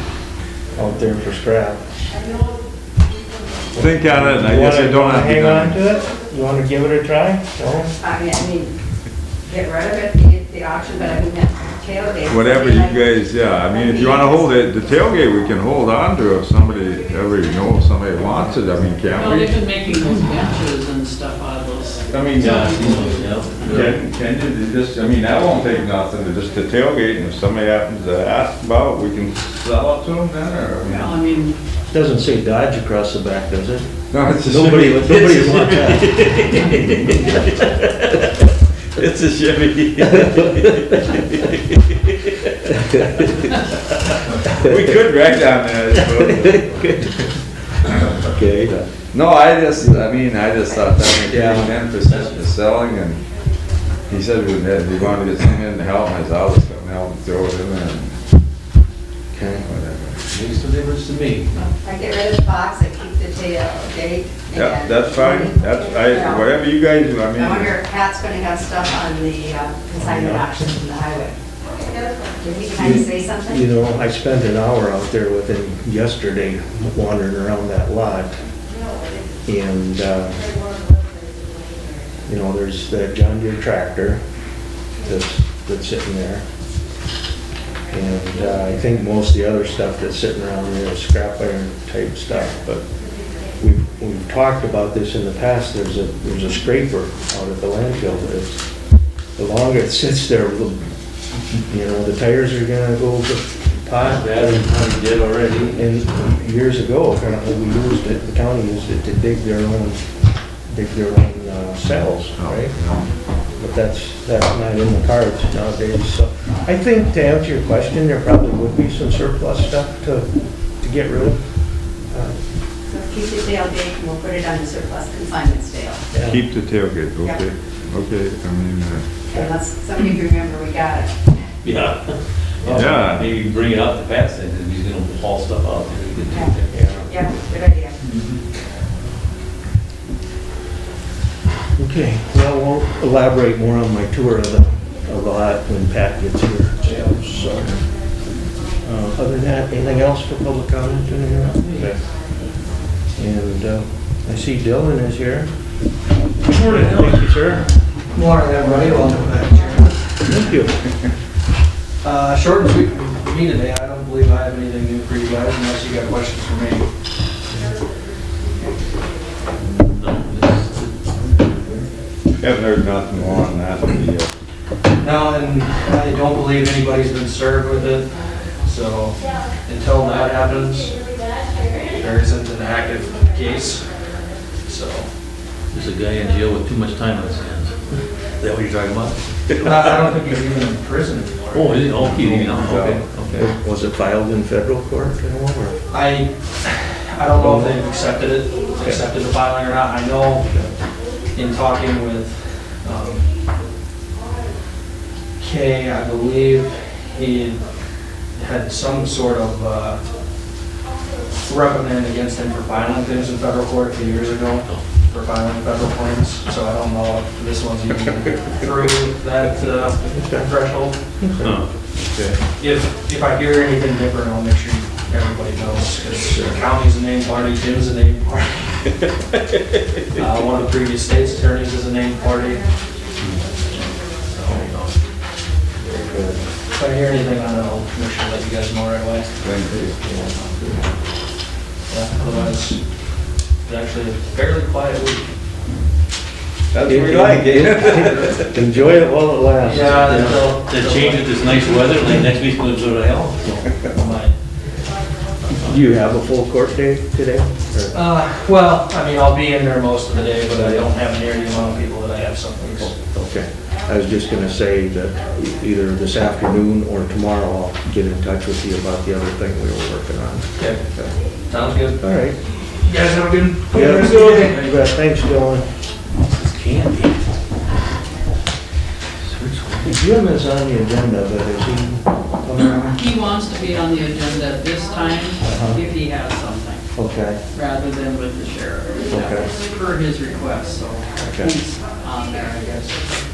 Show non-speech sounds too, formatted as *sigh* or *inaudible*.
out there for scrap. Think on it, and I guess I You don't wanna- have to. Hang on to it? You wanna give it a try? No? I mean, I mean, get rid of it, the, the auction, but I mean, that tailgate. Whatever you guys, yeah, I mean, if you wanna hold it, the tailgate, we can hold on to if somebody, ever, you know, if somebody wants it, I mean, Well, they've can't been making those benches and stuff out of those. we? I mean, uh, Yeah. Can, can you just, I mean, that won't take nothing, to just the tailgate, and if somebody happens to ask about, we can sell it to them then, or? I mean- Well, I mean, Doesn't say Dodge across the back, does it? *laughs* No, it's a Nobody, would- Chevy. nobody would *laughs* want that. It's a Chevy. We could wreck down there, I suppose. Okay. No, I just, I mean, I just thought that would be Yeah. ten percent for selling, and he said we had, he wanted to get someone in to help, and I said, I'll just come help and throw it in there. and Okay. whatever. Makes no difference to me. I get rid of the box, I keep the tailgate. Yeah, and- that's fine, that's, I, Yeah. whatever you guys, do, I I wonder mean, if Pat's gonna have stuff on the uh, consignment auction from the highway. Did he kind of say You something? know, I spent an hour out there with him yesterday wandering around that lot. And, uh, you know, there's that John Deere tractor that's, that's sitting there. And uh, I think most of the other stuff that's sitting around there is scrap iron type stuff, but we've, we've talked about this in the past, there's a, there's a scraper out at the landfill that is, the longer it sits there, the- you know, the tires are gonna go pot. That we probably did already. *laughs* And years ago, apparently, we used it, the county used it to dig their own, dig their own uh, cells, right? But that's, that's not in the cards nowadays, so. I think to answer your question, there probably would be some surplus stuff to, to get rid of. Uh, So keep the tailgate and we'll put it on the surplus consignment sale. yeah. keep the tailgate, Yeah. okay, okay, I mean, uh, Unless somebody can remember we got it. Yeah. Yeah. *laughs* Maybe you can bring it out to Pat's and he's gonna haul stuff out there. We can take Yeah. that. Yeah, good idea. Okay, well, we'll elaborate more on my tour of the, of the lot when Pat gets here, so. uh, Other than that, anything else for public comment in here? And uh, I see Dylan is here. Good morning, Thank you, sir. Morning, everybody, welcome back, Chairman. Thank you. Uh, Short and sweet for me today, I don't believe I have anything new for you guys unless you got questions for me. haven't heard nothing more on that, the, uh, No, and I don't believe anybody's been served with it, so until that happens, there isn't an active case, so. There's a guy in jail with too much time on his hands. Is that what you're talking about? I I don't think he's even in prison anymore. Oh, is it? Oh, he- you know, okay, okay. Was it filed in federal court at all, or? I, I don't know if they've accepted it, accepted the filing or not. I know in talking with um, Kay, I believe he had some sort of uh, reprimand against him for filing things in federal court a few years ago, for filing federal claims. So I don't know if this one's even through that uh, threshold. If, if I hear anything different, I'll make sure everybody knows, because the county's a named party, Jim's a named party. Uh, one of the previous state's attorneys is a named party. So, If I hear anything, on it, I'll make sure that you guys know right away. thank you. Yeah, Otherwise, it's actually a fairly quiet week. That's what we like, eh? *laughs* Enjoy it while it lasts. they'll- They changed it this nice weather, like next week's gonna go to hell. Might. Do you have a full court day today? or- Uh, well, I mean, I'll be in there most of the day, but I don't have near the amount of people that I have some weeks. Okay, I was just gonna say that e- either this afternoon or tomorrow, I'll get in touch with you about the other thing we were working on. Okay, sounds good. All right. You guys have a good. Yeah, rest of your day. you bet. Thanks, Dylan. It's candy. Jim is on the agenda, but is he coming on? He wants to be on the agenda at this time Uh-huh. if he has something, Okay, rather than with the sheriff. Okay. For his request, so Okay. he's on there, I guess.